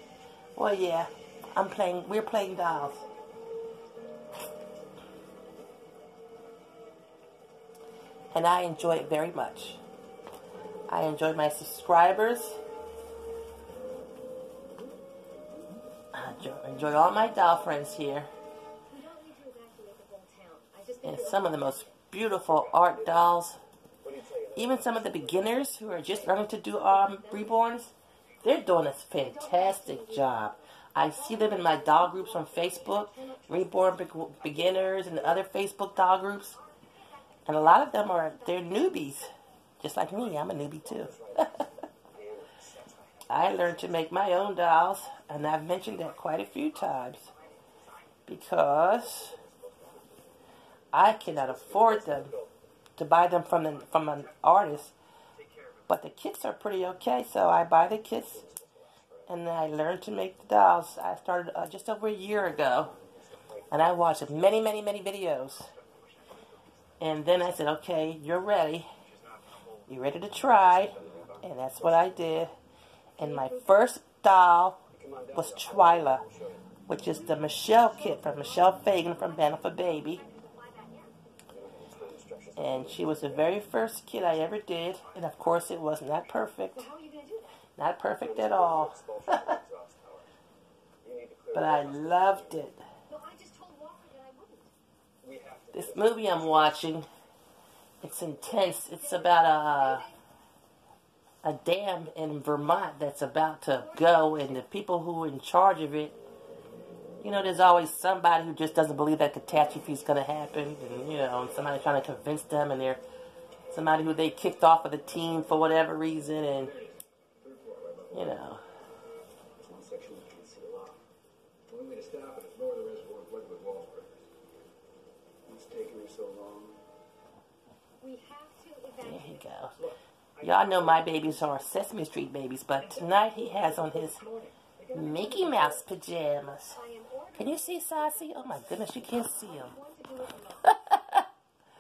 Well, yeah, I'm playing, we're playing dolls. And I enjoy it very much. I enjoy my subscribers. I enjoy, all my doll friends here. And some of the most beautiful art dolls. Even some of the beginners who are just learning to do um, reborns, they're doing a fantastic job. I see them in my doll groups on Facebook, Reborn Be- Beginners, and other Facebook doll groups. And a lot of them are they're newbies, just like me. I'm a newbie too. I learned to make my own dolls, and I've mentioned that quite a few times because I cannot afford them to buy them from an, from an artist. But the kits are pretty okay, so I buy the kits and I learned to make the dolls. I started uh, just over a year ago, and I watched many, many, many videos. And then I said, okay, you're ready. You're ready to try. And that's what I did. And my first doll was Twyla, which is the Michelle kit from Michelle Fagan from Banner Baby. And she was the very first kit I ever did. And of course, it was not perfect. Not perfect at all. but I loved it. No, I just told Walker that I wouldn't. This movie I'm watching, it's intense. It's about a a dam in Vermont that's about to go, and the people who are in charge of it. You know, there's always somebody who just doesn't believe that catastrophe is going to happen, and you know, and somebody trying to convince them, and they're somebody who they kicked off of the team for whatever reason, and you know, There's one section we can't seal off. The only way to stop it is lower the reservoir and plug it with wall spreaders. What's taking her so long? We have to there evacuate. he goes. Y'all know my babies are Sesame Street babies, but tonight he has on his Mickey Mouse pajamas. I am ordering Can you see Sossy? Oh my goodness, you can't see him. one to do it alone.